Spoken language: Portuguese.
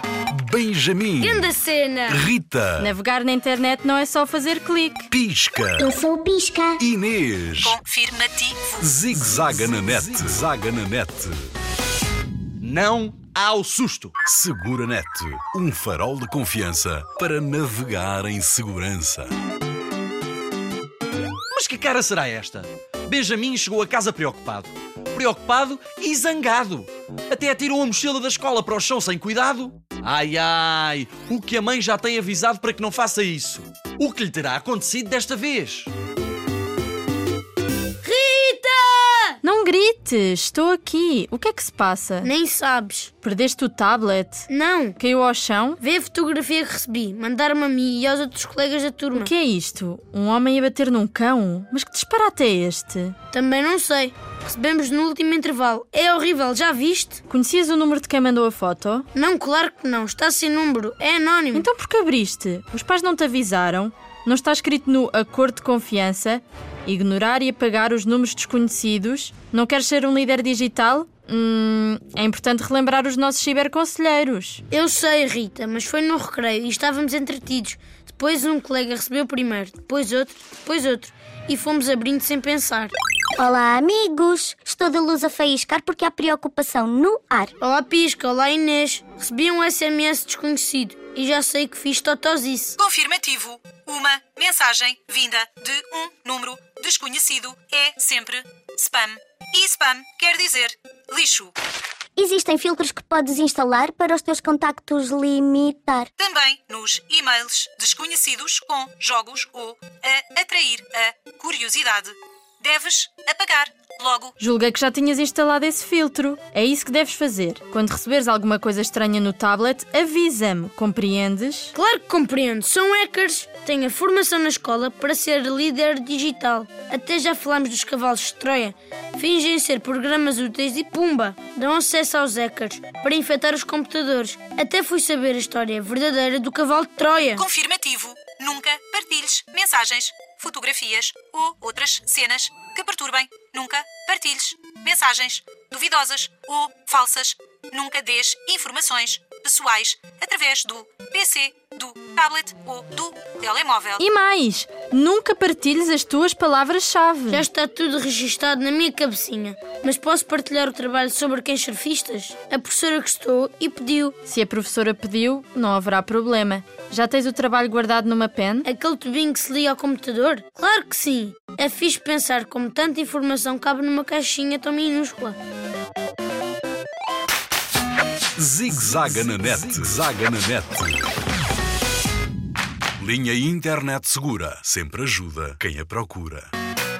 Benjamin, Grande cena! Rita, Navegar na internet não é só fazer clique. Pisca, Eu sou o Pisca. Inês. Confirmativo. Zigzaga na net, zaga na net. Não ao susto. Segura net, um farol de confiança para navegar em segurança. Mas que cara será esta? Benjamin chegou a casa preocupado. Preocupado e zangado. Até atirou a mochila da escola para o chão sem cuidado. Ai ai, o que a mãe já tem avisado para que não faça isso? O que lhe terá acontecido desta vez? Não grites, estou aqui. O que é que se passa? Nem sabes. Perdeste o tablet? Não. Caiu ao chão? Vê a fotografia que recebi. Mandaram-me a mim e aos outros colegas da turma. O que é isto? Um homem a bater num cão? Mas que disparate é este? Também não sei. Recebemos no último intervalo. É horrível, já viste? Conhecias o número de quem mandou a foto? Não, claro que não. Está sem número. É anónimo. Então por que abriste? Os pais não te avisaram? Não está escrito no acordo de confiança? Ignorar e apagar os números desconhecidos? Não queres ser um líder digital? Hum, é importante relembrar os nossos ciberconselheiros. Eu sei, Rita, mas foi no recreio e estávamos entretidos. Depois um colega recebeu primeiro, depois outro, depois outro. E fomos abrindo sem pensar. Olá, amigos. Estou da luz a faíscar porque há preocupação no ar. Olá, Pisca. Olá, Inês. Recebi um SMS desconhecido e já sei que fiz totosice. Confirmativo. Uma mensagem vinda de um número desconhecido é sempre spam. E spam quer dizer lixo. Existem filtros que podes instalar para os teus contactos limitar. Também nos e-mails desconhecidos com jogos ou a atrair a curiosidade. Deves apagar logo. Julguei que já tinhas instalado esse filtro. É isso que deves fazer. Quando receberes alguma coisa estranha no tablet, avisa-me, compreendes? Claro que compreendo, são hackers. Tenho a formação na escola para ser líder digital. Até já falámos dos cavalos de Troia. Fingem ser programas úteis e pumba! Dão acesso aos hackers para infectar os computadores. Até fui saber a história verdadeira do cavalo de Troia. Confirmativo. Nunca partilhes mensagens, fotografias ou outras cenas que perturbem. Nunca partilhes mensagens duvidosas ou falsas. Nunca dês informações pessoais através do PC, do tablet ou do telemóvel. E mais, nunca partilhes as tuas palavras-chave. Já está tudo registado na minha cabecinha. Mas posso partilhar o trabalho sobre quem surfistas? A professora gostou e pediu. Se a professora pediu, não haverá problema. Já tens o trabalho guardado numa pen? Aquele tubinho que se liga ao computador? Claro que sim! É fixe pensar como tanta informação cabe numa caixinha tão minúscula. Zigzaga na net, zaga na net. Linha Internet Segura sempre ajuda quem a procura.